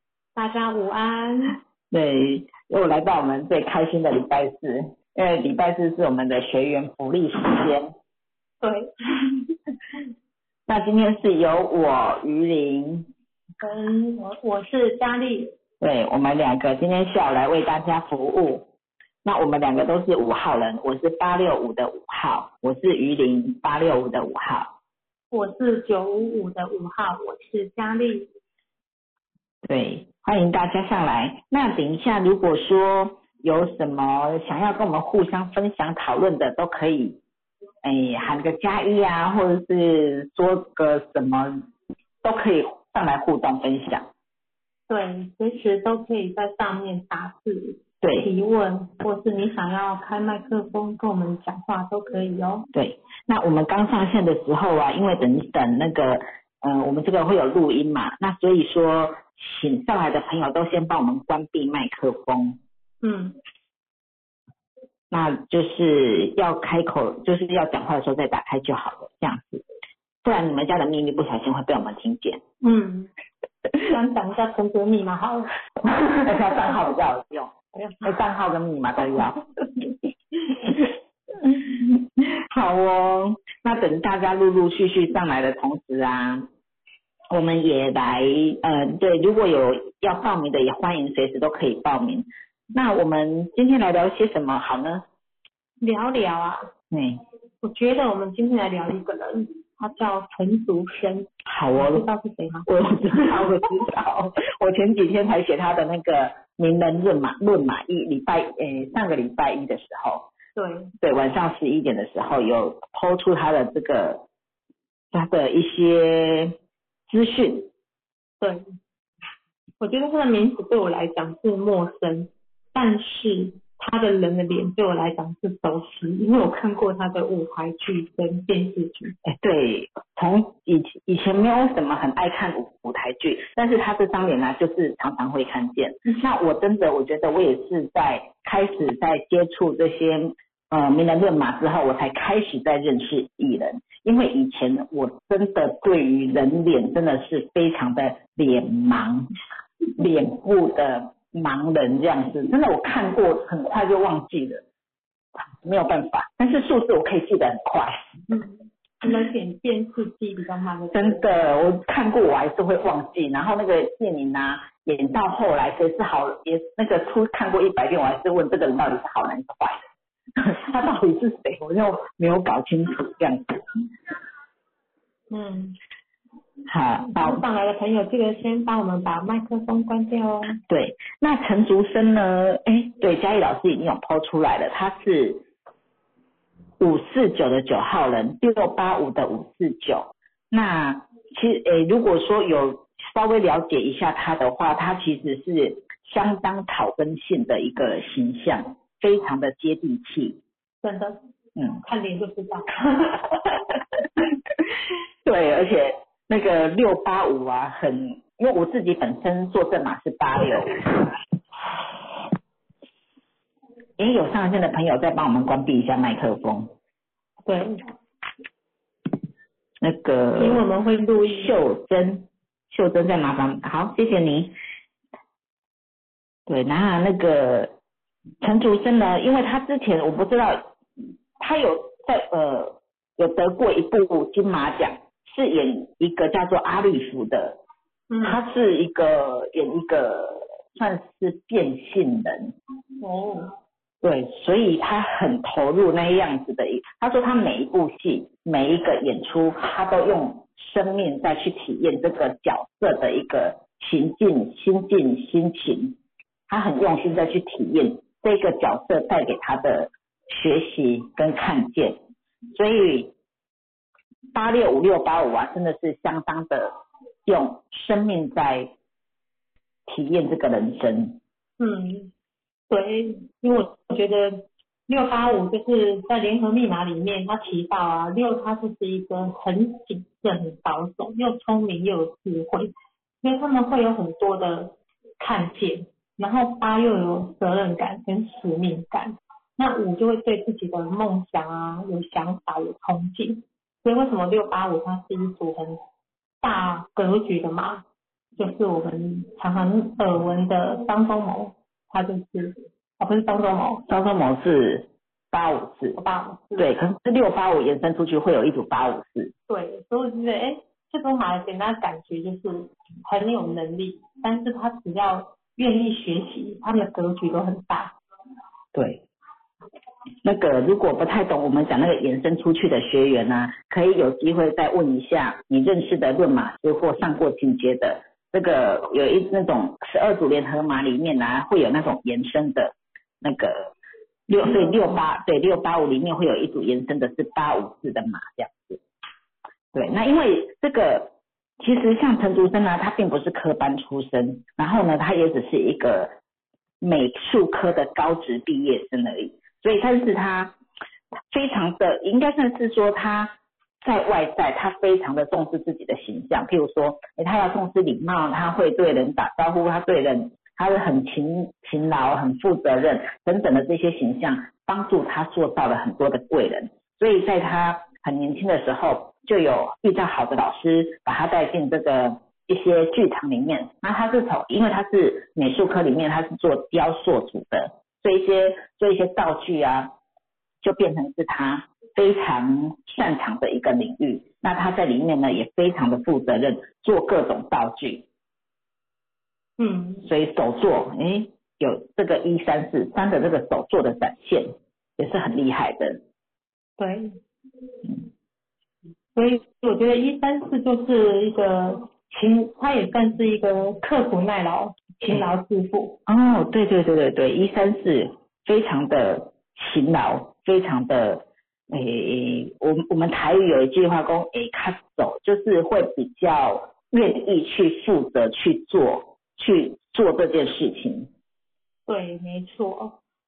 大家午 安。对，又来到我们最开心的礼拜四，因为礼拜四是我们的学员福利时间。对，那今天是由我于林， 跟我我是佳丽，对我们两个今天下午来为大家服务。那我们两个都是五号人，我是八六五的五号，我是于林八六五的五号。我是九五五的五号，我是佳丽。对，欢迎大家上来。那等一下，如果说有什么想要跟我们互相分享讨论的，都可以，哎，喊个加一啊，或者是说个什么，都可以上来互动分享。对，随时都可以在上面打字对，提问，或是你想要开麦克风跟我们讲话都可以哦。对，那我们刚上线的时候啊，因为等等那个，呃，我们这个会有录音嘛，那所以说，请上来的朋友都先帮我们关闭麦克风，嗯，那就是要开口，就是要讲话的时候再打开就好了，这样子，不然你们家的秘密不小心会被我们听见。 嗯，先讲一下存折密码好了。而且账号比较有用，那账号跟密码都要。 好哦，那等大家陆陆续续上来的同时啊，我们也来，呃，对，如果有要报名的，也欢迎随时都可以报名。那我们今天来聊些什么好呢？聊聊啊，嗯，我觉得我们今天来聊一个人，他叫陈竹生，好你哦，知道是谁吗？我知道，我知道，我前几天才写他的那个名人论嘛论嘛，一礼拜，诶、上个礼拜一的时候，对，对，晚上十一点的时候有抛出他的这个他的一些资讯，对，我觉得他的名字对我来讲是陌生，但是他的人的脸对我来讲是熟悉，因为我看过他的舞台剧跟电视剧。哎，对，从以前以前没有什么很爱看舞舞台剧，但是他这张脸呢、啊就是常常会看见。那我真的我觉得我也是在开始在接触这些呃名人论马之后，我才开始在认识艺人，因为以前我真的对于人脸真的是非常的脸盲，脸部的盲人这样子，真的我看过很快就忘记了，没有办法。但是数字我可以记得很快。嗯，人脸辨识机比较慢的。真的，我看过我还是会忘记。然后那个谢宁啊，演到后来谁是好人，也那个出看过一百遍，我还是问这个人到底是好人还是坏人， 他到底是谁，我就没有搞清楚这样子。嗯，好，好，上来的朋友记得先帮我们把麦克风关掉哦。对，那陈竹生呢？哎，对，嘉义老师已经有抛出来了，他是五四九的九号人，六八五的五四九。那其实，诶，如果说有稍微了解一下他的话，他其实是相当草根性的一个形象，非常的接地气。真的，嗯，看脸就知道。 对，而且那个六八五啊，很，因为我自己本身做正码是八六，也有上线的朋友再帮我们关闭一下麦克风，对，嗯那因为个我们会录音。秀珍，秀珍再麻烦，好，谢谢你。对，那那个陈竹生呢，因为他之前我不知道，他有在呃有得过一部金马奖，是演一个叫做阿利夫的嗯，他是一个演一个算是变性人，哦，对，所以他很投入那样子的一。他说他每一部戏、每一个演出，他都用生命再去体验这个角色的一个情境、心境、心情。他很用心再去体验这个角色带给他的学习跟看见，所以八六五六八五啊，真的是相当的用生命在体验这个人生。嗯，对，因为我觉得六八五就是在联合密码里面，他提到啊，六他就是一个很谨慎、很保守，又聪明又有智慧，因为他们会有很多的看见，然后八又有责任感跟使命感，那五就会对自己的梦想啊有想法、有憧憬，所以为什么六八五它是一组很大格局的嘛？就是我们常常耳闻的张忠谋，他就是啊不是张忠谋，张忠谋是八五四我，爸我是对，可是六八五延伸出去会有一组八五四，对，所以我就觉得哎，这种马来给人家感觉就是很有能力，但是他只要愿意学习，他们的格局都很大。对。那个如果不太懂我们讲那个延伸出去的学员呢、可以有机会再问一下你认识的论马师或上过进阶的，这个有一那种十二组联合马里面啊，会有那种延伸的那个六，所以六八对六八五里面会有一组延伸的是八五四的马这样子。对，那因为这个其实像陈竹生呢、啊他并不是科班出身，然后呢，他也只是一个美术科的高职毕业生而已，所以但是他非常的应该算是说他在外在他非常的重视自己的形象，譬如说，诶他要重视礼貌，他会对人打招呼，他对人他会很勤勤劳、很负责任等等的这些形象，帮助他塑造了很多的贵人。所以在他很年轻的时候，就有遇到好的老师，把他带进这个一些剧场里面。那他是从，因为他是美术科里面，他是做雕塑组的，做一些做一些道具啊，就变成是他非常擅长的一个领域。那他在里面呢，也非常的负责任，做各种道具，嗯，所以手作，诶，有这个一三四三的这个手作的展现，也是很厉害的。对。所以我觉得一三四就是一个勤，他也算是一个刻苦耐劳、勤劳致富。哦，对对对对对，一三四非常的勤劳，非常的诶、我们我们台语有一句话讲诶，卡走，就是会比较愿意去负责去做去做这件事情。对，没错。哦